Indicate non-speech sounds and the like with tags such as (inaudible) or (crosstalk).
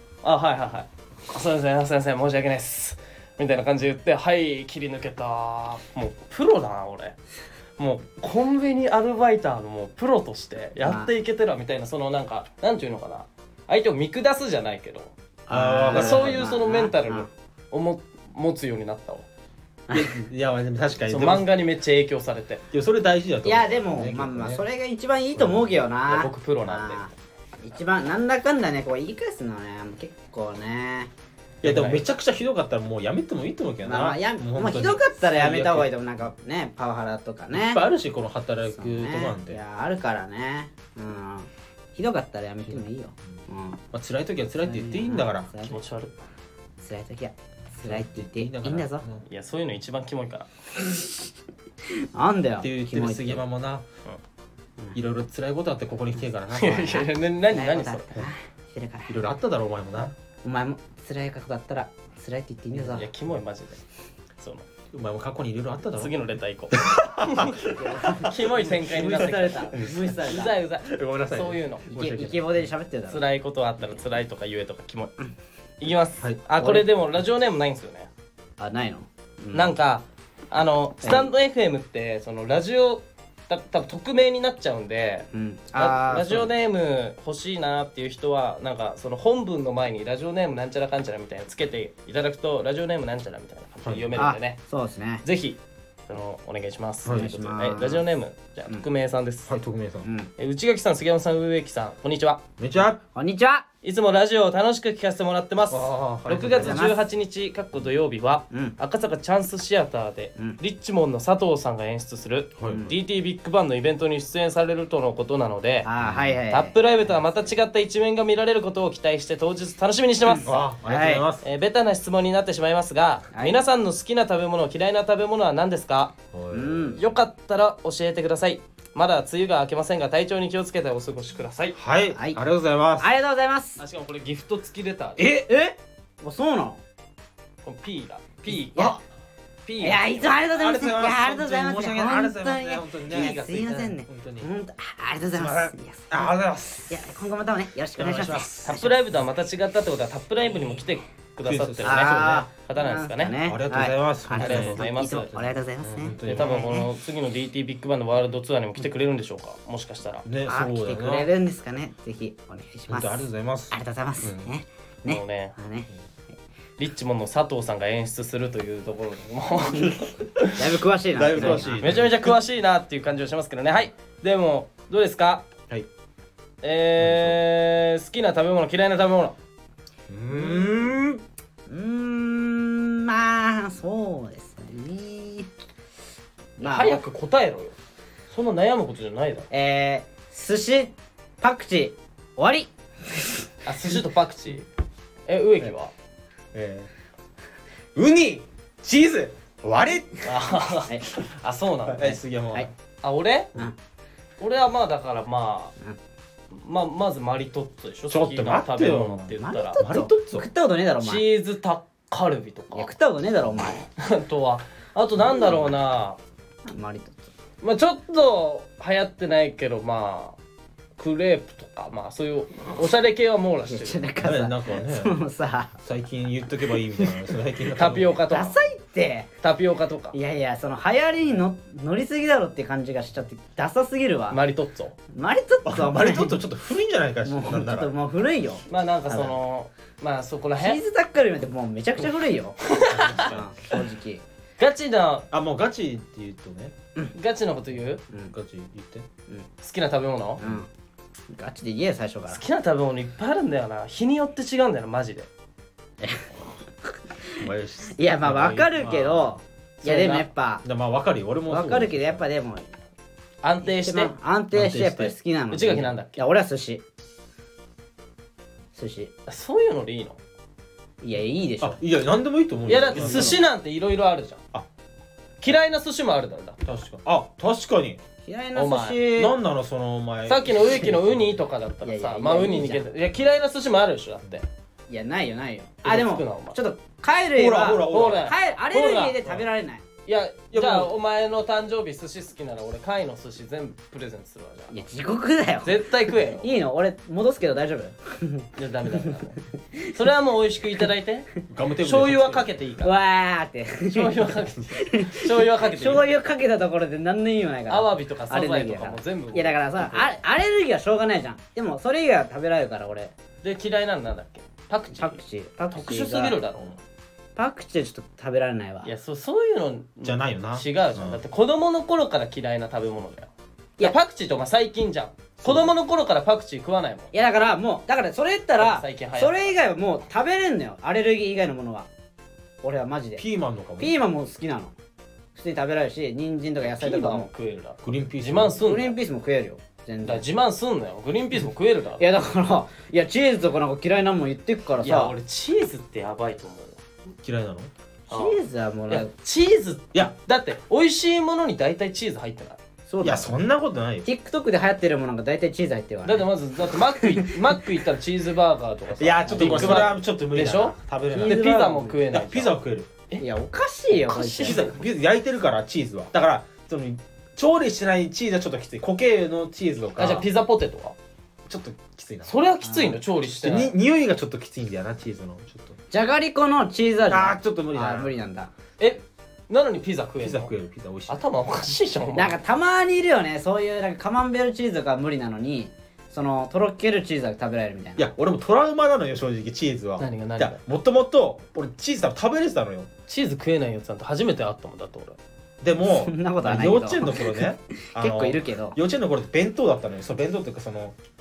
う「あはいはいはいあすいませんすいません申し訳ないっす」みたいな感じで言って「はい切り抜けた」もうプロだな俺もうコンビニアルバイターのもうプロとしてやっていけてるわみたいなそのなんかなんていうのかな相手を見下すじゃないけどあーそういうそのメンタルうんを持持つようになったわいやいやまあでも確かにそでうも漫画にめっちゃ影響されてでもそれ大事だとい思うやでもまあまあそれが一番いいと思うけどいやな僕プロなんであー一番なんだかんだねこう言い返すのはね結構ねいやでもめちゃくちゃひどかったらもうやめてもいいと思うけどなまあまあやもうもう本ひ当にどかったらやめた方がいいいと思うなんかねパワハラとかっねぱいあるしこの働くそとうこなんねいでまやあるからねうんひどかったらやめてもいいようんあ辛い時は辛いって言っていいんだから辛い気持ち悪い辛い時は辛いって言っていいんだからぞうんいやそういうの一番キモいからなんだよっていうキモいって杉山もな、いろいろ辛いことあってここに来てるか (laughs) らな。いいやいやいやな辛何いことあっ何それたなしてるからろいろあっただろお前もな。お前も辛いことだったら辛いって言っていいんだぞいやキモいマジでそのお前も過去にいろいろあっただろ。次のレター行こう (laughs) キモい展開に無な視ってきさたれた無視されうたざいうざいごめんなさいねそういうのイケイケボで喋ってるだろ辛いことあったら辛いとか言えとかキモいいきます、はいあこれでもラジオネームないんですよね、あないのなんかあのスタンド FM ってそのラジオた多分匿名になっちゃうんでうんあラーラジオネーム欲しいなっていう人はなんかその本文の前にラジオネームなんちゃらかんちゃらみたいなのつけていただくとラジオネームなんちゃらみたいな感じで読めるんでね、あそうですねぜひあのお願いします。はいとうことでお願いしますえラジオネームじゃあ匿名さんです。はい、徳明さん。うんえ内垣さん、杉山さん、植木さん、こんにちは。めちゃ。こんにちはいつもラジオを楽しく聞かせてもらってます。あーありが6とうござい月ます18日、かっこ土曜日は、うん赤坂チャンスシアターで、うんリッチモンの佐藤さんが演出する、はい DT ビッグバンのイベントに出演されるとのことなので、あーはいはいタップライブとはまた違った一面が見られることを期待して当日楽しみにしてます。あー、ありがとうございます。えーベタな質問になってしまいますが、はい皆さんの好きな食べ物嫌いな食べ物は何ですかはういんよかったら教えてくださいまだ梅雨が明けませんが体調に気をつけてお過ごしくださいはい、はあいりがとうございます。ありがとうございますあしかもこれギフト付きレターえ、え、あそうなの P だ P あ、 P いやいつもありがとうございますいやありがとうございます申し訳ないありがとうございます。本本当に当にね。いやすいませんね本当に。本当あありがとうございますいやあ、ありがとうございます。いや今後またもねよろしくお願いしますタップライブとはまた違ったってことはタップライブにも来てくださってるねあー方なんですかねなありがとうございますはありがとうございますつもありがとうございますね。本当でに多分この次の DT ビッグバンのワールドツアーにも来てくれるんでしょうかもしかしたらね、あ、来そうだてよくな。れるんですかね。ぜひお願いします。本当ありがとうございますあ。りがとうございます。うんね。もね。うねまあね。リッチモンの佐藤さんが演出するというところでもうだいぶ詳しいな。だいぶ詳しいめちゃめちゃ詳しいなっていう感じはしますけどねはいでもどうですかはい。えー、好きな食べ物嫌いな食べ物ううーん。ーん。うーん、まあ、そうですね。まあ、早く答えろよそんな悩むことじゃないだろえー、寿司、パクチー、終わりあ寿司とパクチーえ植木はえーウニ、チーズ、割れ。あはい。あそうなんだ、はい、ね、杉山は。はいあ俺うん。俺はまあだからまうあんまあまずマリトッツォでしょちょっと待ってよ好きな食べ物って言ったらマリトッツォ食ったことねえだろ、おチ前。いーズタッカルビとや、食かったことねえだろ、お前。あとはあとなんだろうなマリトッまあちょっと流行ってないけどまあクレープとかまあそういうおしゃれ系は網羅ツォ。いや、しちてょるなんかねなさ、んかそ。ねのさ、最近言っとけばいいみたいな最近タピオカカとダかサいって。タピオカとかいやいや、その流行りにの乗りすぎだろって感じがしちゃって、ダサすぎるわ。マリトッツォマリトッツォは (laughs) マリトッツォちょっと古いんじゃないかしもうちょなんなっらともう古いよ。まあなんかそのまあそこらチー辺ズタッカルビなんてもうめちゃくちゃ古い (laughs) よ。うん正直。ガチなあもうガチって言うとねガチなこと言ううん。ガチ言って好きな食べ物うん。ガチで言えよ、最初から好。きな食べ物いっぱいあるんだよな日によって違うんだよなマジでお前いや、まあわかるけど、いやでもやっぱ、まあわかるよ俺もわかるけど、やっぱぱでも、安定して一番安定してやっぱり好きなの内垣なんだっけいや俺は寿司寿司そういうのでいいのいやいいでしょあいや何でもいいと思ういよやだって寿司なんていろいろあるじゃんあ嫌いな寿司もあるだろだって確かあ確かに嫌いなお寿前司何なのそのお前さっきの植木のウニとかだったらいやいさやまあいやウニにいいじゃんいや嫌いな寿司もあるでしょだっていやないよないよ嘘あでつくなもお前ちょっと貝類はほらほら貝アレルギーで食べられないいややじゃあもうお前の誕生日寿司好きなら俺貝の寿司全部プレゼントするわじゃいあや地獄だよ絶対食えよいいの俺戻すけど大丈夫いやダメダメダメそれはもう美味しくいただ (laughs) いてガムテープで醤油はかけていいかう (laughs) らわーっ (laughs) て醤油はかけていい醤油はかけていい醤油かけたところで何の意味もないからアワビとかサザアレエルとギーだからも全部いやだからさあアレルギーはしょうがないじゃんでもそれ以外は食べられるから俺で嫌いなのなんだっけパクチパークチーパク特チー殊がすぎるだろパクチーはちょっと食べられないわいやそうそういうのじゃないよな違うじゃん、うんだって子供の頃から嫌いな食べ物だよいいややパクチーとか最近じゃん子供の頃からパクチー食わないもいんやだからもうだからそれ言ったら最近流行ったそれ以外はもう食べれんのよアレルギー以外のものは俺はマジでピーマンのかもピーマンも好きなの普通に食べられるし人参とか野ピ菜とーかマンもも食えるだろグリーンピース自慢すグんなリーよンピースも食えるよ全だから然自慢すんなよグリーンピースも食えるだろいやだからいやチーズとかなんか嫌いなもん言ってくからいやさ俺チーズってやばいと思うよ嫌いなのいチーズはもういなやんかチーズやだって美味しいものに大体チーズ入ってないそういだやよそんなことないよ TikTok で流行ってるものなんか大体チーズ入ってるかだらってねまずだってマック行マック行ったらチーズバーガーとかさいやちょっとビこッれグそれバはちょっと無理だでしょな食べれピなーーいでズピザも食えいなやいピザは食えるえいやおかしいよおかしいこいつピザピザ焼いてるからチーズはだからその調理してないチーズはちょっときつい固形のチーズとかあじゃあピザポテトはちょっときついなそれはきついの調理してないに匂いがちょっときついんだよなチーズのちょっとじゃがりこのチーズ味あーちょっと無理だあなー無理なんだえなのにピザ食えピるザの食えるピザ美味しい頭おかしいじゃんおな前んかたまにいるよねそういうなんかカマンベールチーズとかは無理なのにそのとろけるチーズが食べられるみたいないや俺もトラウマなのよ正直チーズは何が何いがやもともと俺チーズ多分食べれてたのよチーズ食えないやつなんて初めて会ったもんだって俺でもそんなことはないけど幼稚園の頃ねあの結構いるけど幼稚園の頃って弁当だったのよそう弁当っていうかその